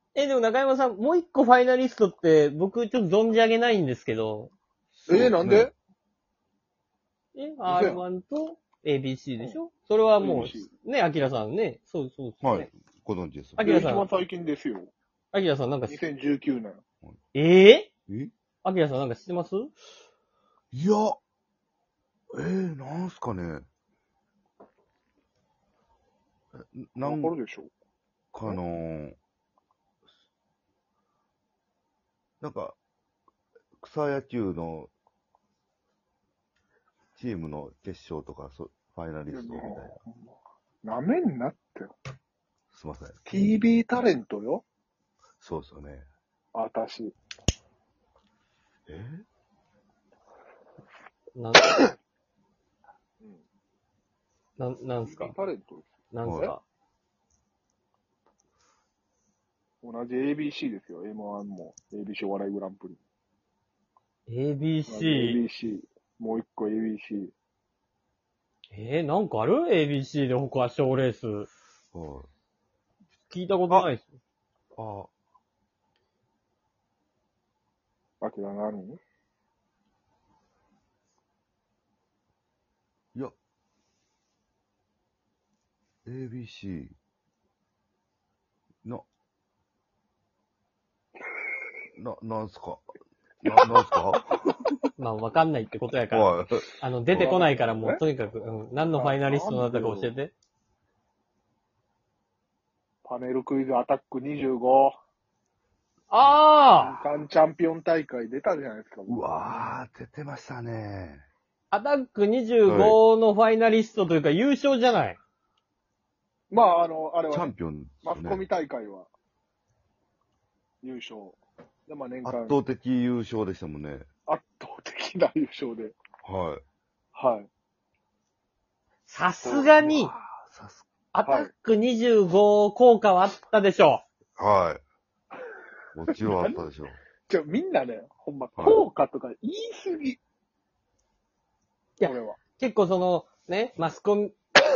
え、でも中山さん、もう一個ファイナリストって、僕ちょっと存じ上げないんですけど、えーなんでえ、や R1 と ABC でしょ、それはも ABC う、ね、アキラさんね。そうそうですよはねい。。ご存知です。あいきやら一さん番最近ですよ。アキラさんなんか、 2019年。えええアキラさんなんか知ってますいや、えー、なんすかね。えなわんかるでしょかの、なんか、草野球のチームの決勝とか、そファイナリストみたいな。なめんなって。すいません。 TV タレントよ。そうですよね。私。えなん、うん。なん、なんすか TV タレントです。なんすか同じ ABC ですよ。M1 も。ABC お笑いグランプリ。同じ ?ABC。 ABC。もう一個 ABC。えー、なんかある ?ABC で他賞レース。はい聞いたことないです。あ、あきら何いや。ABC な、な、なんすかな、なんすかまあ、わかんないってことやから。はい。あの、出てこないからもえう、とにかく、うん、何のファイナリストだったか教えて。パネルクイズアタック25。年ああ間チャンピオン大会出たじゃないですか。うわー、出てましたね。アタック25のファイナリストというか優勝じゃない。まあ、あの、あれチャはね、ンピオンですマよスコミね。大会は、優勝。で、まあ年圧間、倒的優勝でしたもんね。圧倒的な優勝で。はい。はい。さすがうに、わーさすアタック25効果はあったでしょはい。もちろんあったでしょう。じゃあみんなね、ほんま、はい効果とか言い過ぎ。いやこれは。う。結構その、ね、マスコミ、